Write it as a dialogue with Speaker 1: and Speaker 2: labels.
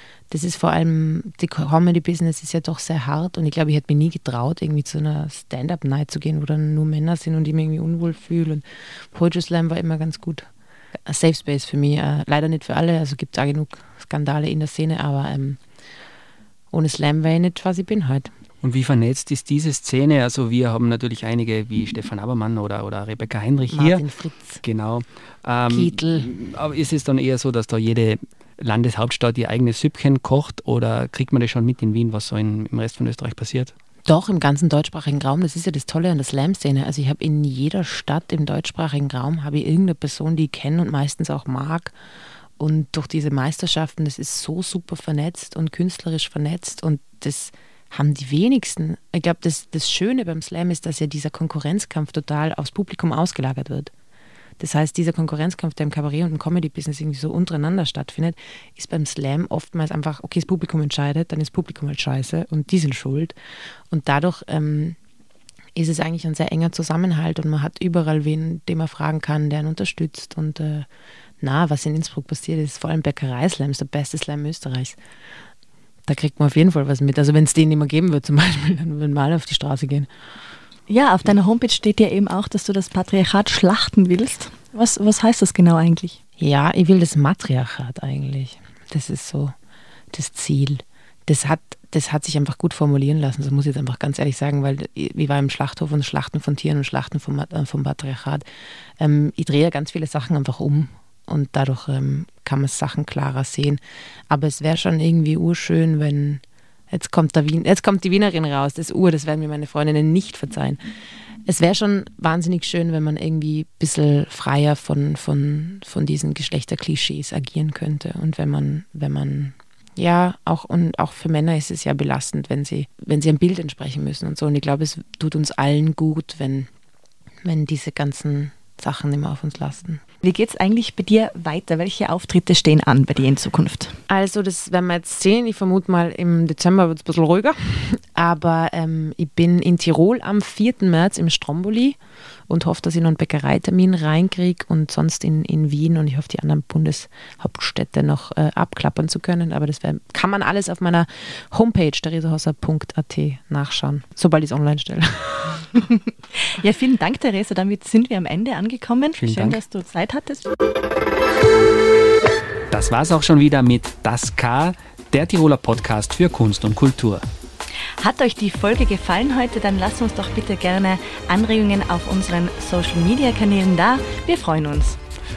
Speaker 1: das ist vor allem, die Comedy-Business ist ja doch sehr hart und ich glaube, ich hätte mir nie getraut, irgendwie zu einer Stand-Up-Night zu gehen, wo dann nur Männer sind und ich mich irgendwie unwohl fühle. Und Poetry Slam war immer ganz gut. Ein Safe Space für mich. Äh, leider nicht für alle, also gibt es auch genug Skandale in der Szene, aber ähm, ohne Slam wäre ich nicht, was ich bin halt.
Speaker 2: Und wie vernetzt ist diese Szene? Also wir haben natürlich einige wie Stefan Abermann oder, oder Rebecca Heinrich
Speaker 1: Martin
Speaker 2: hier.
Speaker 1: Fritz.
Speaker 2: Genau.
Speaker 1: Ähm, Kittel.
Speaker 2: Aber ist es dann eher so, dass da jede Landeshauptstadt ihr eigenes Süppchen kocht oder kriegt man das schon mit in Wien, was so in, im Rest von Österreich passiert?
Speaker 1: Doch, im ganzen deutschsprachigen Raum. Das ist ja das Tolle an der Slam-Szene. Also ich habe in jeder Stadt im deutschsprachigen Raum habe ich irgendeine Person, die ich kenne und meistens auch mag. Und durch diese Meisterschaften, das ist so super vernetzt und künstlerisch vernetzt und das haben die wenigsten. Ich glaube, das, das Schöne beim Slam ist, dass ja dieser Konkurrenzkampf total aufs Publikum ausgelagert wird. Das heißt, dieser Konkurrenzkampf, der im Kabarett und im Comedy-Business irgendwie so untereinander stattfindet, ist beim Slam oftmals einfach, okay, das Publikum entscheidet, dann ist das Publikum halt scheiße und die sind schuld. Und dadurch ähm, ist es eigentlich ein sehr enger Zusammenhalt und man hat überall wen, den man fragen kann, der ihn unterstützt. Und äh, na, was in Innsbruck passiert ist, vor allem Bäckereislam, ist der beste Slam Österreichs. Da kriegt man auf jeden Fall was mit. Also wenn es den nicht mehr geben wird zum Beispiel, dann würden wir alle auf die Straße gehen.
Speaker 3: Ja, auf deiner Homepage steht ja eben auch, dass du das Patriarchat schlachten willst. Was, was heißt das genau eigentlich?
Speaker 1: Ja, ich will das Matriarchat eigentlich. Das ist so das Ziel. Das hat, das hat sich einfach gut formulieren lassen, das muss ich jetzt einfach ganz ehrlich sagen, weil ich war im Schlachthof und Schlachten von Tieren und Schlachten vom, äh, vom Patriarchat. Ähm, ich drehe ganz viele Sachen einfach um und dadurch ähm, kann man Sachen klarer sehen. Aber es wäre schon irgendwie urschön, wenn Jetzt kommt, der Wien, jetzt kommt die Wienerin raus, das Uhr, das werden mir meine Freundinnen nicht verzeihen. Es wäre schon wahnsinnig schön, wenn man irgendwie ein bisschen freier von, von, von diesen Geschlechterklischees agieren könnte. Und wenn man, wenn man, ja, auch und auch für Männer ist es ja belastend, wenn sie, wenn sie ein Bild entsprechen müssen und so. Und ich glaube, es tut uns allen gut, wenn, wenn diese ganzen Sachen immer auf uns lasten.
Speaker 3: Wie geht es eigentlich bei dir weiter? Welche Auftritte stehen an bei dir in Zukunft?
Speaker 1: Also, das werden wir jetzt sehen. Ich vermute mal, im Dezember wird es ein bisschen ruhiger. Aber ähm, ich bin in Tirol am 4. März im Stromboli und hoffe, dass ich noch einen Bäckereitermin reinkriege und sonst in, in Wien und ich hoffe, die anderen Bundeshauptstädte noch äh, abklappern zu können. Aber das wär, kann man alles auf meiner Homepage theresahosser.at nachschauen, sobald ich es online stelle.
Speaker 3: ja, vielen Dank, Theresa. Damit sind wir am Ende angekommen.
Speaker 2: Vielen
Speaker 3: Schön,
Speaker 2: Dank.
Speaker 3: dass du Zeit hattest.
Speaker 2: Das war's auch schon wieder mit Das K, der Tiroler Podcast für Kunst und Kultur.
Speaker 3: Hat euch die Folge gefallen heute? Dann lasst uns doch bitte gerne Anregungen auf unseren Social Media Kanälen da. Wir freuen uns.